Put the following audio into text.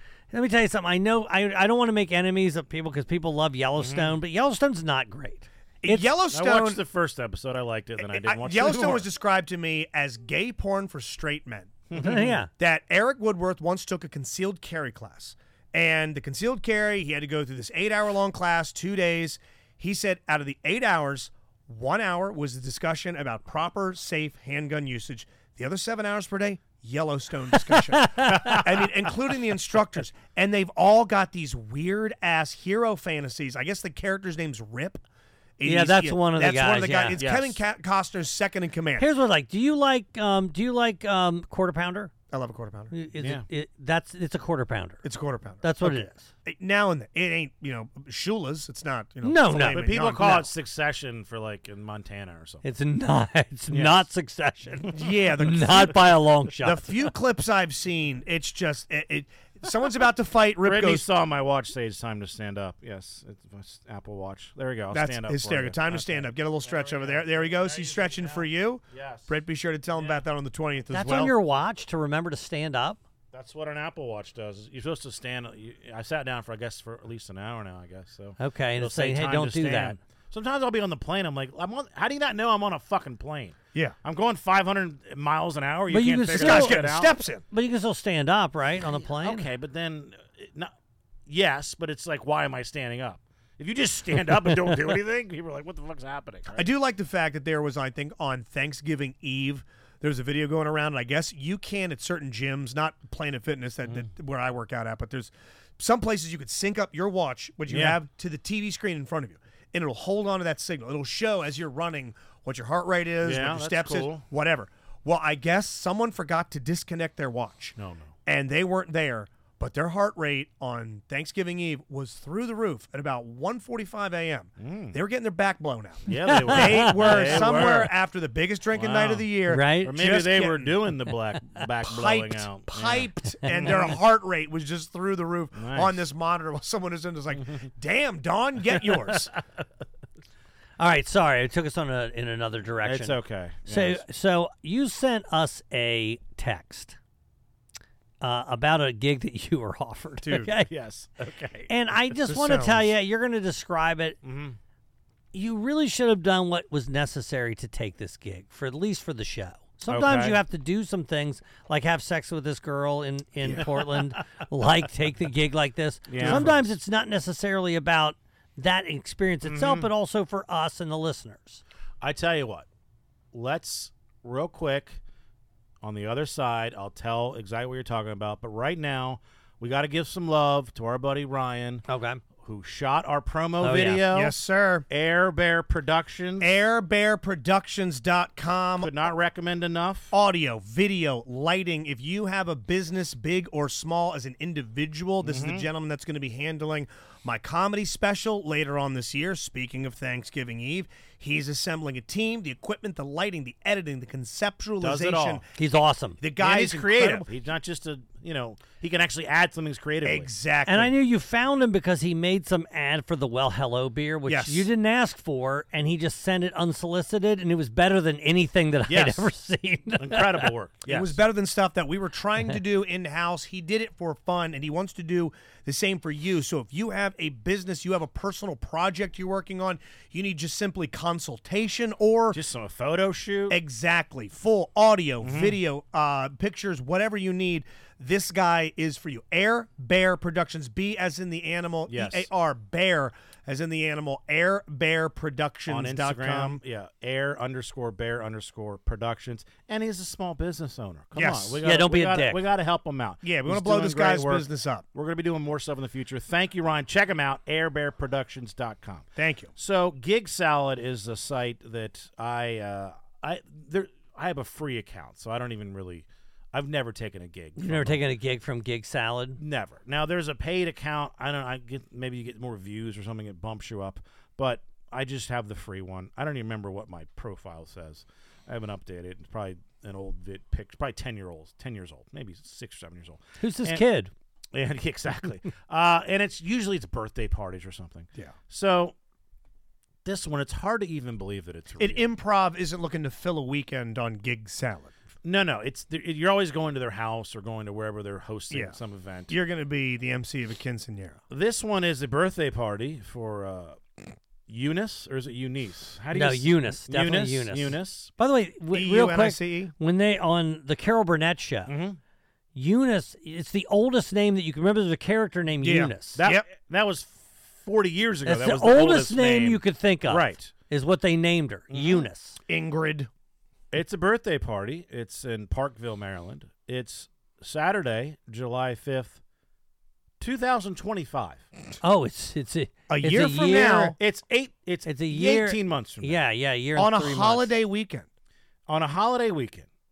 Let me tell you something. I know I I don't want to make enemies of people because people love Yellowstone, Mm-hmm. but Yellowstone's not great. It's- Yellowstone. I watched the first episode. I liked it, then I I- didn't watch Yellowstone the was described to me as gay porn for straight men. Hmm. yeah. that Eric Woodworth once took a concealed carry class. And the concealed carry, he had to go through this eight hour long class, two days. He said out of the eight hours, one hour was the discussion about proper, safe handgun usage. The other seven hours per day, Yellowstone discussion. I mean, including the instructors. And they've all got these weird ass hero fantasies. I guess the character's name's Rip. And Yeah, he's- that's one of the that's One of the guys, yeah. guys. It's Yes. Kevin Ca- Costner's second in command. Here's what I like. Do you like um do you like um quarter pounder? I love a quarter pounder. Is Yeah. it, it that's it's a quarter pounder. It's a quarter pounder. That's what it is. it- now and then. It ain't, you know, Shula's. It's not, you know. No, filet no, But mignon. people call No. it Succession for like in Montana or something. It's not it's not succession. Yeah, the, not by a long the shot. few clips I've seen, it's just it. it someone's about to fight. Rip Brittany goes. saw my watch say it's time to stand up. Yes, it's my s- Apple Watch. There we go. I'll That's stand up. for hysterical. you. Time to Okay. stand up. Get a little stretch over there. There he goes. He's stretching for you. Yes. Britt, be sure to tell him about that on the twentieth as That's well. on your watch to remember to stand up. That's what an Apple Watch does. You're supposed to stand. You, I sat down for I guess for at least an hour now. I guess so. Okay, and It'll it's say saying, hey, time don't to do stand. that. Sometimes I'll be on the plane. I'm like, I'm on. How do you not know I'm on a fucking plane? yeah. I'm going 500 miles an hour. You But you can't figure can that still- Guys, shit Getting out. steps in. But you can still stand up, right, on a plane? Okay, but then, uh, no, yes, but it's like, why am I standing up? If you just stand up and don't do anything, people are like, what the fuck's happening? I do like the fact that there was, I think, on Thanksgiving Eve, there was a video going around, and I guess you can at certain gyms, not Planet Fitness that, Mm-hmm. that where I work out at, but there's some places you could sync up your watch, what you Yeah. have, to the TV screen in front of you, and it'll hold on to that signal. It'll show as you're running what your heart rate is, what Yeah, your that's steps is, cool. whatever. Well, I guess someone forgot to disconnect their watch. No, no. And they weren't there, but their heart rate on Thanksgiving Eve was through the roof at about 1:45 a.m. Mm. They were getting their back blown out. Yeah, they were. They were They somewhere were. after the biggest drinking night of the year, Right. Or maybe Just they getting were doing the black back blowing Piped, out. Yeah. piped, and their heart rate was just through the roof Nice. on this monitor. While someone is in, is like, "Damn, Don, get yours." All right, sorry, it took us on a, in another direction. It's okay. So, Yes. so you sent us a text uh, about a gig that you were offered, Dude. okay? yes. Okay. And I just This want to tell sounds- you, you're going to describe it. You really should have done what was necessary to take this gig, for at least for the show. Sometimes Okay. you have to do some things, like have sex with this girl in in Portland, like take the gig like this. Yeah. Sometimes it's not necessarily about that experience itself, but also for us and the listeners. I tell you what, let's real quick on the other side. I'll tell exactly what you're talking about. But right now, we got to give some love to our buddy Ryan, Okay. who shot our promo Oh, yeah. video. Yes, sir. Air Bear Productions. Airbearproductions.com Could not recommend enough. audio, video, lighting. If you have a business, big or small, as an individual, this Mm-hmm. is the gentleman that's going to be handling my comedy special later on this year. Speaking of Thanksgiving Eve, he's assembling a team, the equipment, the lighting, the editing, the conceptualization. Does it all. He's awesome. The And guy he's is creative. incredible. He's not just a you know he can actually add something creatively. Exactly. And I knew you found him because he made some ad for the Well Hello beer, which Yes. you didn't ask for, and he just sent it unsolicited, and it was better than anything that Yes. I'd ever seen. Incredible work. Yes. It was better than stuff that we were trying to do in house. He did it for fun, and he wants to do the same for you. So if you have a business, you have a personal project you're working on, you need just simply consultation or just some photo shoot. Exactly. Full audio, video, uh, pictures, whatever you need. This guy is for you. Air Bear Productions. B as in the animal. Yes. E A R Bear as in the animal. Air Bear on Productions dot com. Instagram, yeah, air underscore bear underscore productions, and he's a small business owner. Come Yes. on, we Yeah, gotta, don't we be a gotta, dick. We got to help him out. Yeah, we He's wanna blow doing this great guy's work. business up. We're going to be doing more stuff in the future. Thank you, Ryan. Check him out, airbearproductions.com. Thank you. So, Gig Salad is a site that I uh, I there I have a free account, so I don't even really. I've never taken a gig. You've never taken a gig from Gig Salad? Never. Now there's a paid account. I don't. I get maybe you get more views or something. It bumps you up. But I just have the free one. I don't even remember what my profile says. I haven't updated. it. It's probably an old vid picture. Probably ten year olds. Ten years old. Maybe six or seven years old. Who's this And- kid? And exactly. uh, and it's usually it's birthday parties or something. Yeah. So this one, it's hard to even believe that it's real. It improv isn't looking to fill a weekend on gig salad. no, no. It's you're always going to their house or going to wherever they're hosting Yeah. some event. You're going to be the MC of a quinceanera. This one is a birthday party for uh, Eunice, or is it Eunice? How do you No, s- Eunice, definitely Eunice. Eunice. Eunice. By the way, w- real quick, E-U-N-I-C-E? when they on the Carol Burnett show, Eunice, it's the oldest name that you can remember. There's a character named Yeah. Eunice. That Yep. that was forty years ago. That's that the, was oldest, name, name, you could think of. Right. Is what they named her, Eunice. Ingrid. It's a birthday party. It's in Parkville, Maryland. It's Saturday, July fifth, two thousand twenty-five. Oh, it's it's a, A it's year a from year- now, It's eight. It's It's a year- eighteen months from now. Yeah, yeah, a year and On a three months. holiday weekend. on a holiday weekend,